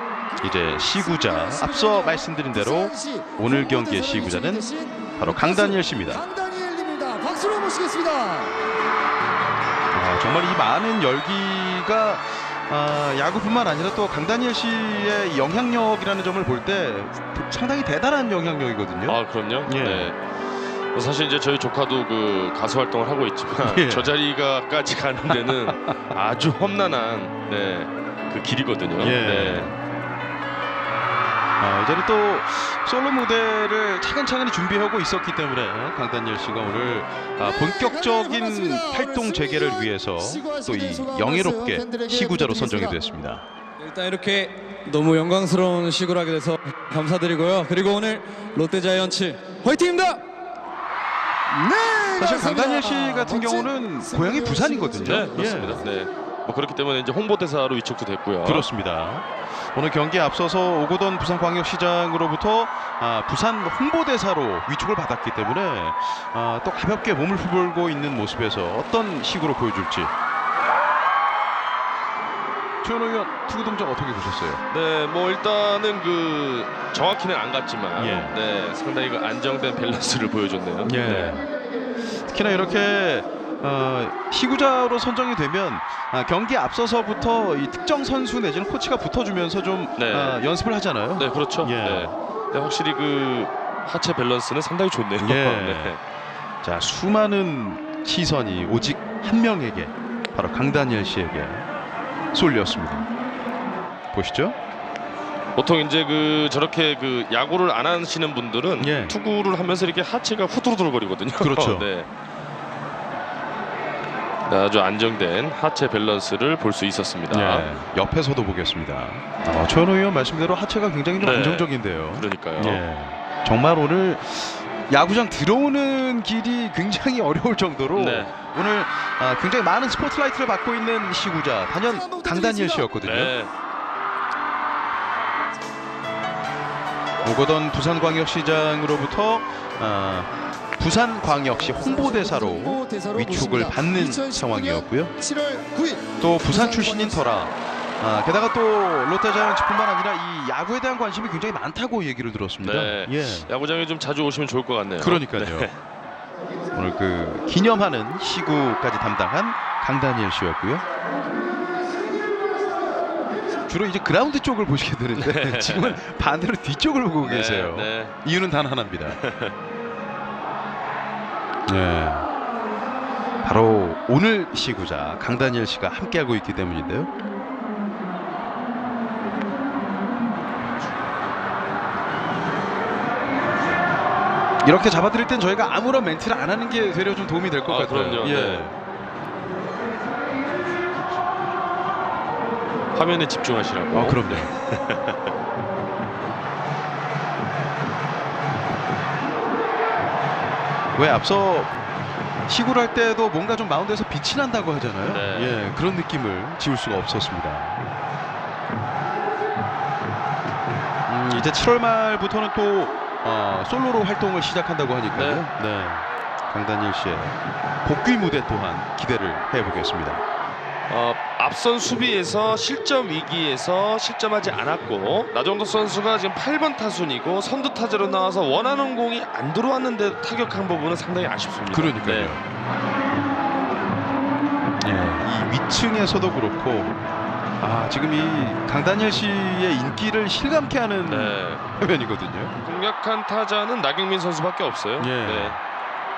이제 시구자 앞서 말씀드린 대로 오늘 경기의 시구자는 바로 강다니엘 씨입니다. 강다니엘입니다. 박수로 모시겠습니다. 아, 정말 이 많은 열기가 아, 야구뿐만 아니라 또 강다니엘 씨의 영향력이라는 점을 볼 때 상당히 대단한 영향력이거든요. 아 그럼요. 예. 네. 뭐 사실 이제 저희 조카도 그 가수 활동을 하고 있지만 예. 저 자리가까지 가는 데는 아주 험난한 네, 그 길이거든요. 예. 네. 아, 이제는 또 솔로 무대를 차근차근히 준비하고 있었기 때문에 강다니엘 씨가 오늘 아, 본격적인 활동 재개를 위해서 또 이 영예롭게 시구자로 선정이 되었습니다. 일단 이렇게 너무 영광스러운 시구를 하게 돼서 감사드리고요. 그리고 오늘 롯데자이언츠 화이팅입니다. 네, 사실. 강다니엘 씨 같은 경우는 고향이 부산이거든요. 네, 그렇습니다. 네. 뭐 그렇기 때문에 이제 홍보대사로 위촉도 됐고요. 그렇습니다. 오늘 경기에 앞서서 오고던 부산광역시장으로부터 아, 부산 홍보대사로 위촉을 받았기 때문에 아, 또 가볍게 몸을 풀고 있는 모습에서 어떤 식으로 보여줄지 최현호 의원 투구 동작 어떻게 보셨어요? 네, 뭐 일단은 그 정확히는 안 갔지만 예. 네, 상당히 그 안정된 밸런스를 보여줬네요. 네. 특히나 이렇게 어, 시구자로 선정이 되면 아, 경기 앞서서부터 이 특정 선수 내지는 코치가 붙어주면서 좀 네. 아, 연습을 하잖아요. 네, 그렇죠. 예. 네. 네, 확실히 그 하체 밸런스는 상당히 좋네요. 예. 네. 자 수많은 시선이 오직 한 명에게 바로 강다니엘 씨에게 쏠렸습니다. 보시죠. 보통 이제 그 저렇게 그 야구를 안 하시는 분들은 예. 투구를 하면서 이렇게 하체가 후두루거리거든요. 그렇죠. 네. 네, 아주 안정된 하체 밸런스를 볼 수 있었습니다. 예. 옆에서도 보겠습니다. 어, 최현호 의원 말씀대로 하체가 굉장히 좀 네. 안정적인데요. 그러니까요. 예. 정말 오늘 야구장 들어오는 길이 굉장히 어려울 정도로 네. 오늘 아, 굉장히 많은 스포트라이트를 받고 있는 시구자 단연 강다니엘 씨였거든요. 네. 오거던 부산광역시장으로부터 아, 부산광역시 홍보대사로 위촉을. 받는 2019년 상황이었고요. 7월 9일 또 부산 출신인 터라 아, 게다가 또 롯데자이언츠뿐만 아니라 이 야구에 대한 관심이 굉장히 많다고 얘기를 들었습니다. 네. 예. 야구장에 좀 자주 오시면 좋을 것 같네요. 그러니까요. 네. 오늘 그 기념하는 시구까지 담당한 강다니엘 씨였고요. 주로 이제 그라운드 쪽을 보시게 되는데 네. 지금은 반대로 뒤쪽을 보고 네, 계세요. 네. 이유는 단 하나입니다. 네. 바로 오늘 시구자 강다니엘 씨가 함께하고 있기 때문인데요. 이렇게 잡아드릴 땐 저희가 아무런 멘트를 안 하는 게 되려 좀 도움이 될 것 아, 같아요. 그럼요. 예. 네. 화면에 집중하시라고. 아, 그럼요. 왜 앞서 시구를 할 때도 뭔가 좀 마운드에서 빛이 난다고 하잖아요. 네. 예, 그런 느낌을 지울 수가 없었습니다. 음, 이제 7월 말부터는 또 어, 솔로로 활동을 시작한다고 하니까요. 네. 네. 강다니엘 씨의 복귀 무대 또한 기대를 해보겠습니다. 어, 앞선 수비에서 실점 위기에서 실점하지 않았고 나정도 선수가 지금 8번 타순이고 선두 타자로 나와서 원하는 공이 안 들어왔는데 타격한 부분은 상당히 아쉽습니다. 그러니까요. 네. 예, 이 위층에서도 그렇고 아 지금 이 강다니엘 씨의 인기를 실감케 하는 네. 화면이거든요. 공략한 타자는 나경민 선수밖에 없어요. 예. 네.